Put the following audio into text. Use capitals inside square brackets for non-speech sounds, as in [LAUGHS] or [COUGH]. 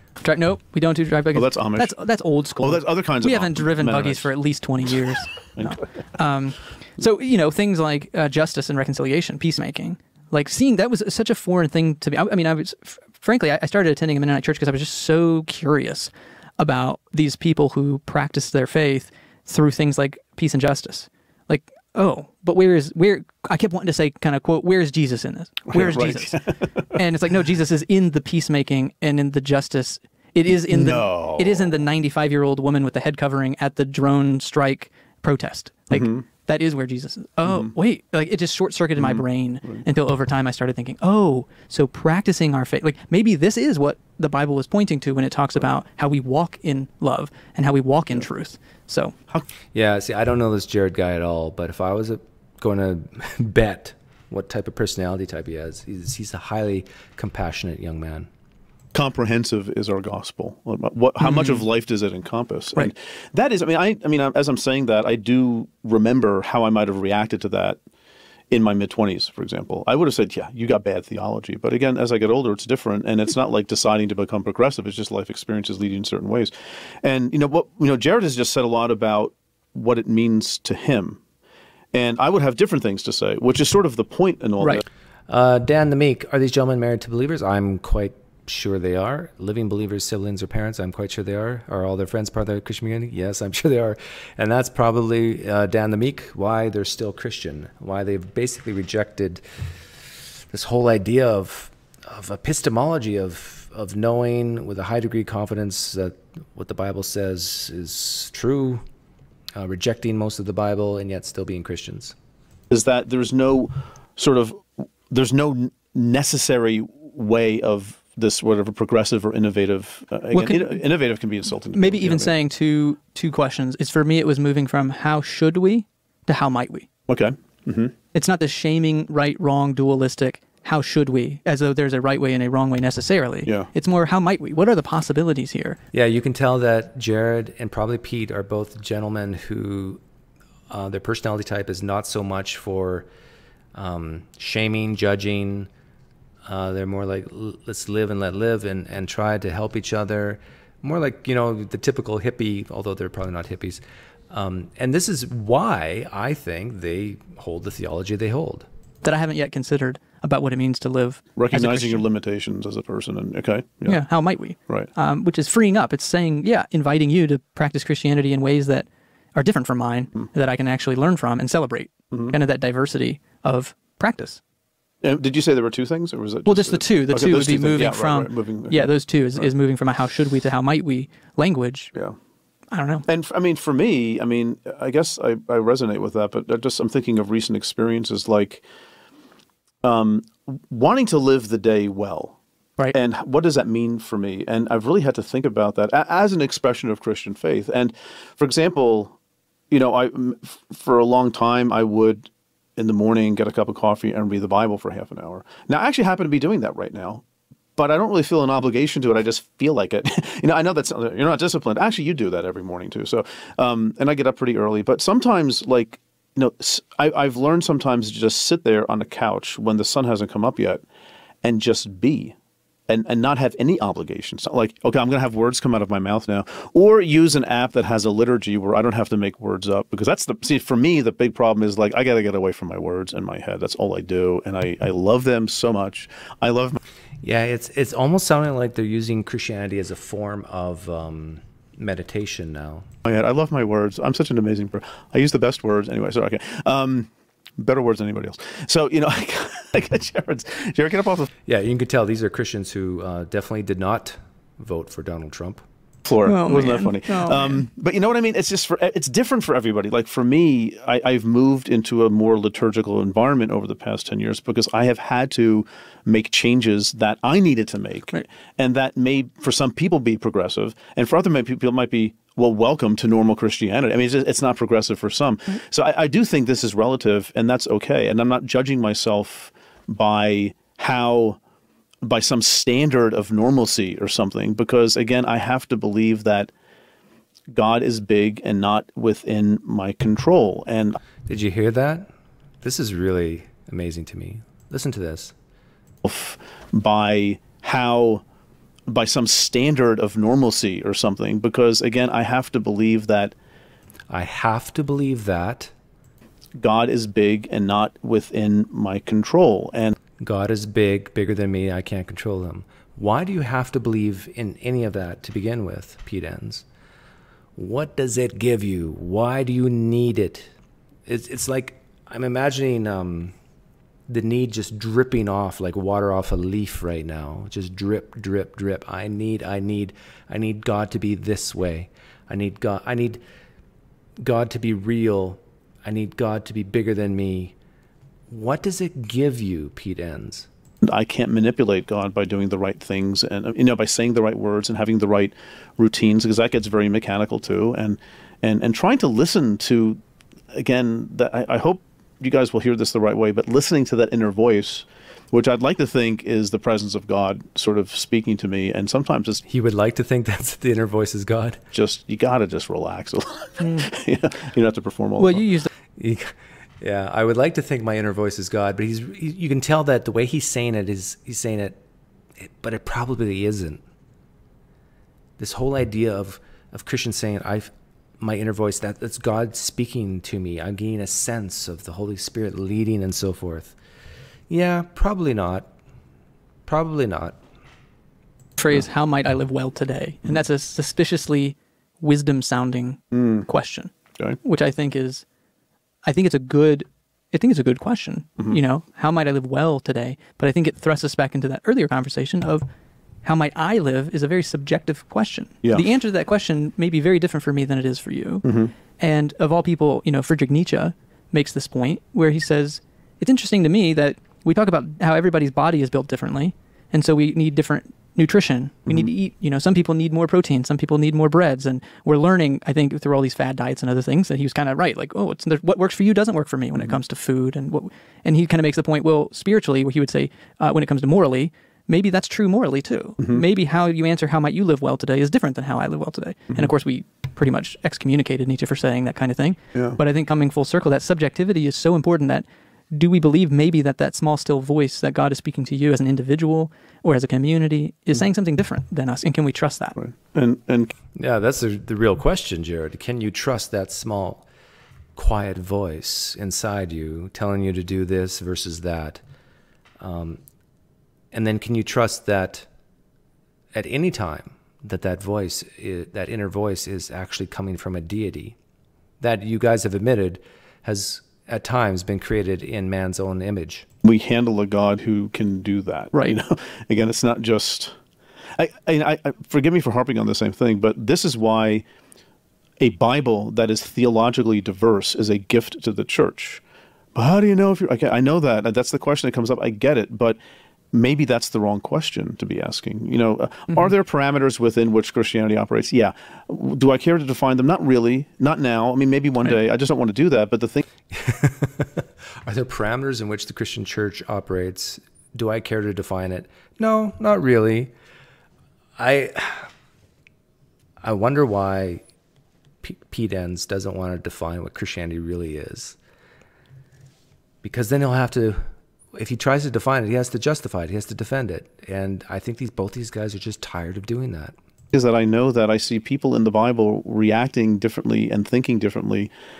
Dri- nope, we don't do drive buggies. Oh, that's Amish. That's that's old school. Oh, that's other kinds we of haven't driven Mennonites. buggies for at least twenty years. [LAUGHS] no. um, so you know things like uh, justice and reconciliation, peacemaking. Like seeing that was such a foreign thing to me. I, I mean, I was frankly, I, I started attending a Mennonite church because I was just so curious about these people who practice their faith through things like peace and justice. Like, oh, but where is where? I kept wanting to say, kind of quote, "Where's Jesus in this? [LAUGHS] Where's Right. Jesus?" and it's like, no, Jesus is in the peacemaking and in the justice. It is in the No. it is in the 95 year old woman with the head covering at the drone strike protest. Like Mm-hmm. that is where Jesus is. Oh wait, like it just short circuited Mm-hmm. my brain until over time I started thinking, oh, so practicing our faith, like maybe this is what the Bible is pointing to when it talks about how we walk in love and how we walk in truth. So Yeah, see, I don't know this Jared guy at all, but if I was a, going [LAUGHS] to bet what type of personality type he has, he's, he's a highly compassionate young man. comprehensive is our gospel. What, how much of mm-hmm. life does it encompass? Right. And that is, I mean, I, I mean, as I'm saying that, I do remember how I might have reacted to that in my mid 20s, for example. I would have said, "Yeah, you got bad theology." But again, as I get older, it's different, and it's not like deciding to become progressive. It's just life experiences leading in certain ways. And you know what? You know, Jared has just said a lot about what it means to him. And I would have different things to say, which is sort of the point in all Right. that. Uh, Dan the Meek, are these gentlemen married to believers? I'm quite sure they are. Living believers, siblings, or parents? I'm quite sure they are. Are all their friends part of the Christian community? Yes, I'm sure they are. And that's probably uh, Dan the Meek, why they're still Christian, why they've basically rejected this whole idea of of epistemology of of knowing with a high degree of confidence that what the Bible says is true, uh, rejecting most of the Bible and yet still being Christians. is that there's no sort of there's no necessary way of this whatever progressive or innovative uh, again, can- in- innovative can be insulting to Maybe people, you know even what I saying two two questions. It's for me. It was moving from how should we to how might we. mean? okay It's not the shaming right wrong dualistic. How should we? As though there's a right way and a wrong way necessarily. Yeah. It's more how might we? What are the possibilities here? Yeah, you can tell that Jared and probably Pete are both gentlemen who uh, their personality type is not so much for um, shaming, judging. Uh, they're more like "L- let's live and let live and, and try to help each other. More like you know the typical hippie, although they're probably not hippies. Um, and this is why I think they hold the theology they hold. that I haven't yet considered about what it means to live. recognizing your limitations as a person and okay Yeah. how might we? right Um, which is freeing up. It's saying, yeah, inviting you to practice Christianity in ways that are different from mine, Hmm. that I can actually learn from and celebrate. Mm-hmm. Kind of that diversity of practice. And did you say there were two things or was it Well, just the two. The okay, two would be two moving Yeah, from right, moving yeah, those two is, is moving from a how should we to how might we language. yeah I don't know. And f- I mean, for me, I mean, I guess I, I resonate with that, but I just I'm thinking of recent experiences like um, wanting to live the day well. Right. And what does that mean for me? And I've really had to think about that as an expression of Christian faith. And for example, you know, I for a long time I would in the morning get a cup of coffee and read the Bible for half an hour. Now, I actually happen to be doing that right now, but I don't really feel an obligation to it. I just feel like it. [LAUGHS] you know, I know that's you're not disciplined. Actually, you do that every morning too. So, um, and I get up pretty early. But sometimes, like, you know, I, I've learned sometimes to just sit there on the couch when the sun hasn't come up yet, and just be. And, and not have any obligations. Like, okay, I'm going to have words come out of my mouth now. Or use an app that has a liturgy where I don't have to make words up. Because that's the, see, for me, the big problem is like, I got to get away from my words and my head. That's all I do. And I, I love them so much. I love My- Yeah, it's it's almost sounding like they're using Christianity as a form of um, meditation now. my head. I love my words. I'm such an amazing person. I use the best words anyway. So okay, um, better words than anybody else. So you know, [LAUGHS] I got, I got Jared's. Jared, get up off the Yeah, you can tell these are Christians who uh, definitely did not vote for Donald Trump. Floor. Oh, Wasn't man. that funny? Oh, um, but you know what I mean? It's just for it's different for everybody. Like for me, I, I've moved into a more liturgical environment over the past ten years because I have had to make changes that I needed to make, Right. and that may for some people be progressive, and for other people it might be well, welcome to normal Christianity. I mean, it's, it's not progressive for some. So I, I do think this is relative, and that's okay. And I'm not judging myself by how by some standard of normalcy or something because again i have to believe that god is big and not within my control and Did you hear that? This is really amazing to me. Listen to this. by how by some standard of normalcy or something because again i have to believe that I have to believe that god is big and not within my control and God is big, bigger than me. I can't control him. Why do you have to believe in any of that to begin with, Pete Enns? What does it give you? Why do you need it? It's, it's like I'm imagining um, the need just dripping off like water off a leaf right now. Just drip, drip, drip. I need, I need, I need God to be this way. I need God. I need God to be real. I need God to be bigger than me. What does it give you, Pete Enns? I can't manipulate God by doing the right things and you know by saying the right words and having the right routines because that gets very mechanical too and and and trying to listen to again that I, I hope you guys will hear this the right way but listening to that inner voice which I'd like to think is the presence of God sort of speaking to me and sometimes it's He would like to think [LAUGHS] that's the inner voice is God. just you got to just relax a little you, know, you don't have to perform all Well, the you time. use You- Yeah, I would like to think my inner voice is God, but he's he, you can tell that the way he's saying it is he's saying it, it but it probably isn't. This whole idea of of Christians saying I my inner voice that that's God speaking to me. I'm getting a sense of the Holy Spirit leading and so forth. Yeah, probably not. Probably not. phrase "How might I live well today?" and that's a suspiciously wisdom-sounding Mm. question, Okay. which I think is, I think it's a good, I think it's a good question. Mm-hmm. You know, how might I live well today? But I think it thrusts us back into that earlier conversation of how might I live is a very subjective question. Yeah. The answer to that question may be very different for me than it is for you. Mm-hmm. And of all people, you know, Friedrich Nietzsche makes this point where he says, It's interesting to me that we talk about how everybody's body is built differently. And so we need different nutrition. We need to mm-hmm. eat, you know, some people need more protein, some people need more breads. And we're learning, I think, through all these fad diets and other things that he was kind of right. Like, oh, it's, what works for you doesn't work for me when it mm-hmm. comes to food. And what, and he kind of makes the point, well, spiritually, he would say, uh, when it comes to morally, maybe that's true morally too. Mm-hmm. Maybe how you answer how might you live well today is different than how I live well today. And of course, we pretty much excommunicated Nietzsche for saying that kind of thing. Yeah. But I think coming full circle, that subjectivity is so important that do we believe maybe that that small still voice that God is speaking to you as an individual or as a community is saying something different than us, and can we trust that? Right. And and Yeah, that's the, the real question, Jared. Can you trust that small, quiet voice inside you telling you to do this versus that? Um, and then can you trust that at any time that that voice, i that inner voice, is actually coming from a deity that you guys have admitted has at times been created in man's own image? we handle a God who can do that. Right. You know, [LAUGHS] again, it's not just. I, I, I forgive me for harping on the same thing, but this is why a Bible that is theologically diverse is a gift to the church. But how do you know if you're? Okay, I know that. That's the question that comes up. I get it, but maybe that's the wrong question to be asking. You know, uh, are there parameters within which Christianity operates? Yeah. Do I care to define them? Not really. Not now. I mean, maybe one day. I just don't want to do that. But the thing [LAUGHS] Are there parameters in which the Christian church operates? Do I care to define it? No, not really. I I wonder why P- Pete Enns doesn't want to define what Christianity really is. Because then he'll have to if he tries to define it, he has to justify it. He has to defend it. And I think these both these guys are just tired of doing that. is that I know that I see people in the Bible reacting differently and thinking differently